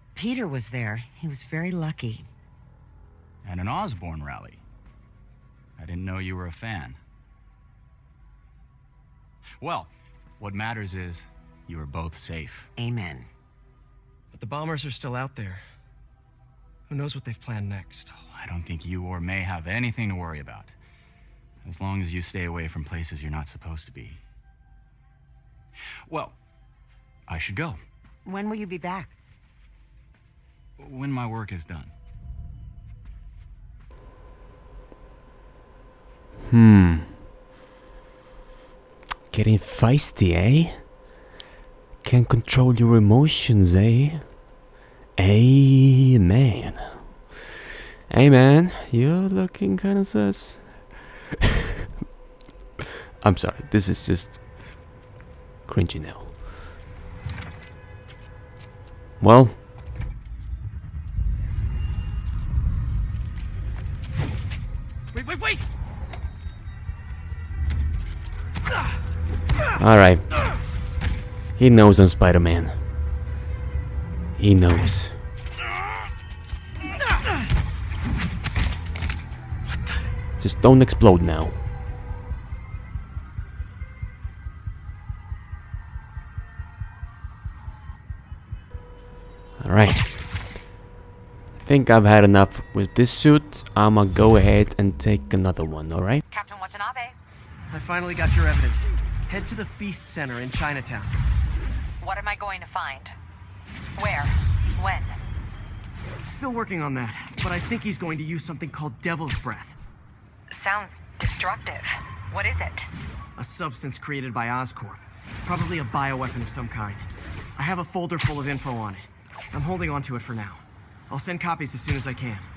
Peter was there. He was very lucky. And an Osborn rally. I didn't know you were a fan. Well, what matters is you are both safe. Amen. But the bombers are still out there. Who knows what they've planned next? I don't think you or May have anything to worry about. As long as you stay away from places you're not supposed to be. Well, I should go. When will you be back? When my work is done. Hmm. Getting feisty, eh? Can't control your emotions, eh? Amen. Hey man, you're looking kinda sus. I'm sorry, this is just cringy now. Well, Wait, wait, wait! alright. He knows I'm Spider Man. He knows. Just don't explode now. Alright. I think I've had enough with this suit. I'ma go ahead and take another one, alright? Captain Watanabe, I finally got your evidence. Head to the Feast Center in Chinatown. what am I going to find? Where? When? Still working on that, but I think he's going to use something called Devil's Breath. Sounds destructive. What is it? A substance created by Oscorp. Probably a bioweapon of some kind. I have a folder full of info on it. I'm holding on to it for now. I'll send copies as soon as I can.